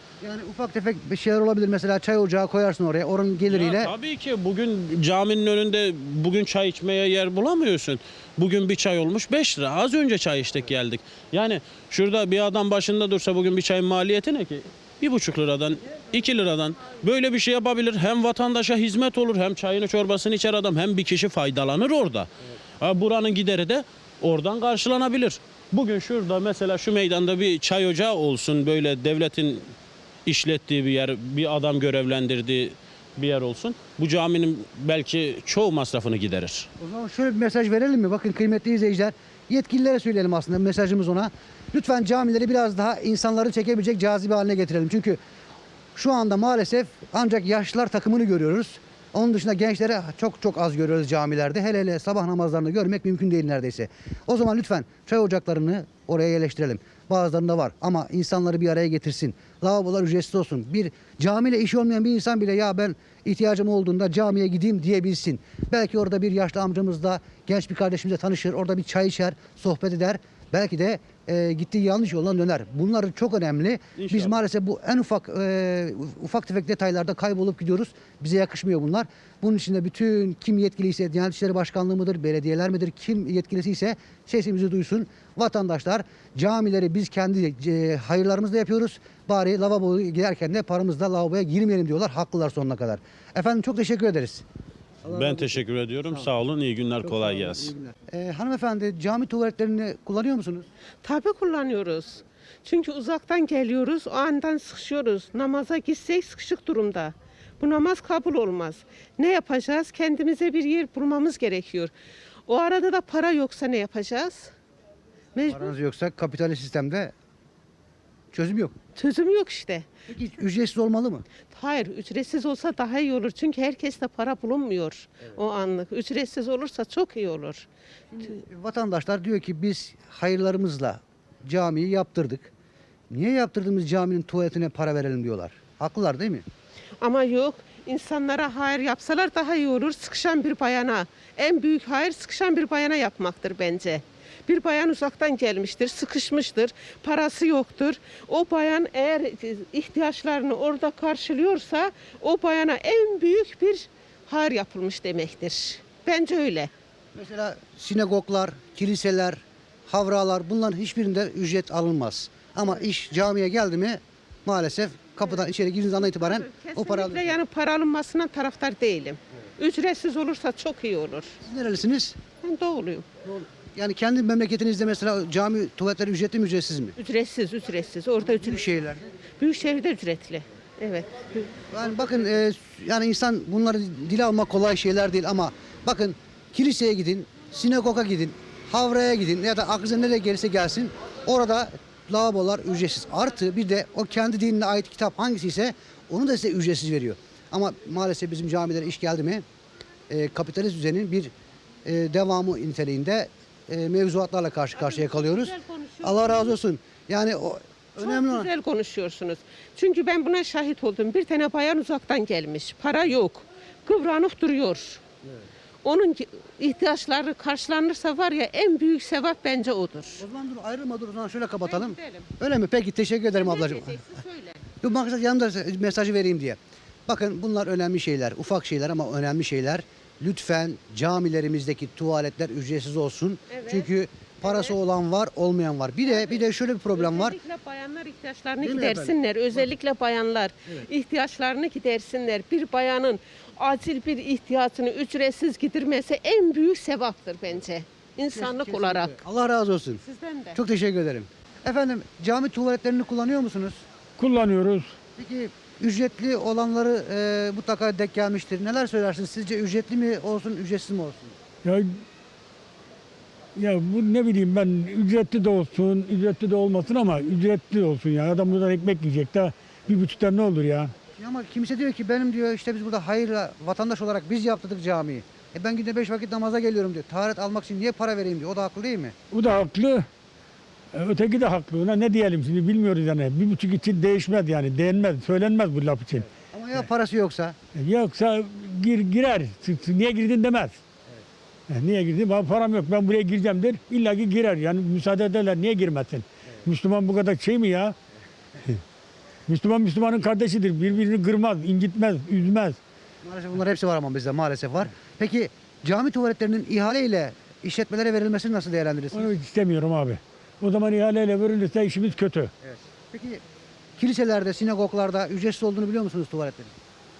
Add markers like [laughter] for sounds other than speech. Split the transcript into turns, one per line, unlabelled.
Yani ufak tefek bir şeyler olabilir. Mesela çay ocağı koyarsın oraya. Oranın geliriyle
Ya tabii ki bugün caminin önünde bugün çay içmeye yer bulamıyorsun. Bugün bir çay olmuş 5 lira. Az önce çay içtik geldik. Yani şurada bir adam başında dursa bugün bir çayın maliyeti ne ki? Bir buçuk liradan, iki liradan böyle bir şey yapabilir. Hem vatandaşa hizmet olur hem çayını çorbasını içer adam hem bir kişi faydalanır orada. Ha, buranın gideri de oradan karşılanabilir. Bugün şurada mesela şu meydanda bir çay ocağı olsun böyle devletin işlettiği bir yer, bir adam görevlendirdiği bir yer olsun. Bu caminin belki çoğu masrafını giderir.
O zaman şöyle bir mesaj verelim mi? Bakın kıymetli izleyiciler, yetkililere söyleyelim aslında mesajımız ona. Lütfen camileri biraz daha insanları çekebilecek cazibe haline getirelim. Çünkü şu anda maalesef ancak yaşlılar takımını görüyoruz. Onun dışında gençleri çok çok az görüyoruz camilerde. Hele hele sabah namazlarını görmek mümkün değil neredeyse. O zaman lütfen çay ocaklarını oraya yerleştirelim. Bazılarında var ama insanları bir araya getirsin. Lavabolar ücretsiz olsun. Bir camiyle işi olmayan bir insan bile ya ben ihtiyacım olduğunda camiye gideyim diyebilsin. Belki orada bir yaşlı amcamızla genç bir kardeşimizle tanışır. Orada bir çay içer, sohbet eder. Belki de e, gittiği yanlış yoldan döner. Bunlar çok önemli. Biz
İnşallah.
maalesef bu en ufak e, ufak tefek detaylarda kaybolup gidiyoruz. Bize yakışmıyor bunlar. Bunun için de bütün kim yetkiliyse Diyanet İşleri Başkanlığı mıdır, belediyeler midir, kim yetkilisi ise sesimizi duysun. Vatandaşlar camileri biz kendi e, hayırlarımızla yapıyoruz. Bari lavaboya giderken de paramızla lavaboya girmeyelim diyorlar. Haklılar sonuna kadar. Efendim çok teşekkür ederiz.
Ben teşekkür ediyorum. Sağ olun. iyi günler. kolay gelsin.
E, hanımefendi cami tuvaletlerini kullanıyor musunuz?
Tabii kullanıyoruz. Çünkü uzaktan geliyoruz, o andan sıkışıyoruz. Namaza gitsek sıkışık durumda. Bu namaz kabul olmaz. Ne yapacağız? Kendimize bir yer bulmamız gerekiyor. O arada da para yoksa ne yapacağız? Mecbur.
Paranız yoksa kapitalist sistemde çözüm yok.
Çözüm yok işte.
Peki ücretsiz olmalı mı?
Hayır, ücretsiz olsa daha iyi olur. Çünkü herkeste para bulunmuyor o anlık. Ücretsiz olursa çok iyi olur.
Vatandaşlar diyor ki biz hayırlarımızla camiyi yaptırdık. Niye yaptırdığımız caminin tuvaletine para verelim diyorlar. Haklılar değil mi?
Ama yok. insanlara hayır yapsalar daha iyi olur. Sıkışan bir bayana. En büyük hayır sıkışan bir bayana yapmaktır bence. Bir bayan uzaktan gelmiştir, sıkışmıştır, parası yoktur. O bayan eğer ihtiyaçlarını orada karşılıyorsa o bayana en büyük bir har yapılmış demektir. Bence öyle.
Mesela sinagoglar, kiliseler, havralar bunların hiçbirinde ücret alınmaz. Ama iş camiye geldi mi maalesef kapıdan içeri girdiğiniz andan itibaren o para
Kesinlikle
alınıyor.
yani para alınmasına taraftar değilim. Ücretsiz olursa çok iyi olur.
Siz nerelisiniz?
Ben doğuluyum.
Yani kendi memleketinizde mesela cami tuvaletleri ücretli mi ücretsiz mi?
Ücretsiz, ücretsiz. Orada
Büyük
ücretsiz.
şehirlerde.
Büyükşehir'de ücretli. Evet.
Yani bakın e, yani insan bunları dile almak kolay şeyler değil ama bakın kiliseye gidin, sinagoga gidin, havraya gidin ya da aklınıza nereye gelirse gelsin orada lavabolar ücretsiz. Artı bir de o kendi dinine ait kitap hangisi ise onu da size ücretsiz veriyor. Ama maalesef bizim camilere iş geldi mi e, kapitalist düzenin bir e, devamı niteliğinde e, mevzuatlarla karşı karşıya kalıyoruz. Allah razı olsun. Yani o önemli
Çok
olan
güzel konuşuyorsunuz. Çünkü ben buna şahit oldum. Bir tane bayan uzaktan gelmiş. Para yok. Kıvranıp duruyor. Onun ki- ihtiyaçları karşılanırsa var ya en büyük sevap bence odur.
O zaman dur ayrılma dur o zaman şöyle kapatalım. Öyle mi? Peki teşekkür ederim
Ne
ablacığım.
söyle.
Bu maksat yanımda mesajı vereyim diye. Bakın bunlar önemli şeyler. Ufak şeyler ama önemli şeyler. Lütfen camilerimizdeki tuvaletler ücretsiz olsun.
Evet.
Çünkü parası olan var, olmayan var. Bir de bir de şöyle bir problem var.
Özellikle bayanlar ihtiyaçlarını
Değil mi
gidersinler. Özellikle bayanlar ihtiyaçlarını gidersinler. Bir bayanın acil bir ihtiyacını ücretsiz gidirmesi en büyük sevaptır bence. İnsanlık olarak.
Allah razı olsun.
Sizden de.
Çok teşekkür ederim. Efendim cami tuvaletlerini kullanıyor musunuz?
kullanıyoruz.
Peki ücretli olanları e, mutlaka denk gelmiştir. Neler söylersiniz? Sizce ücretli mi olsun, ücretsiz mi olsun?
Ya ya bu ne bileyim ben ücretli de olsun, ücretli de olmasın ama ücretli olsun ya. Adam buradan ekmek yiyecek de bir buçuktan ne olur ya?
Ya Ama kimse diyor ki benim diyor işte biz burada hayırla vatandaş olarak biz yaptırdık camiyi. E ben günde beş vakit namaza geliyorum diyor. Taharet almak için niye para vereyim diyor. O da haklı değil mi?
O da haklı. E, Öteki de haklı. Ona ne diyelim şimdi bilmiyoruz yani. Bir buçuk için değişmez yani. Değinmez, söylenmez bu laf için.
Ama ya parası yoksa?
E, Yoksa gir, girer. Niye girdin demez. E, Niye girdin? Ben param yok. Ben buraya gireceğim der. İlla ki girer. Yani müsaade ederler. Niye girmesin? Müslüman bu kadar şey mi ya? [laughs] Müslüman Müslümanın kardeşidir. Birbirini kırmaz, incitmez, üzmez.
Maalesef bunlar hepsi var ama bizde maalesef var. Peki cami tuvaletlerinin ihaleyle işletmelere verilmesini nasıl değerlendirirsiniz?
Onu istemiyorum abi. O zaman ihaleyle verilirse işimiz kötü.
Peki kiliselerde, sinagoglarda ücretsiz olduğunu biliyor musunuz tuvaletlerin?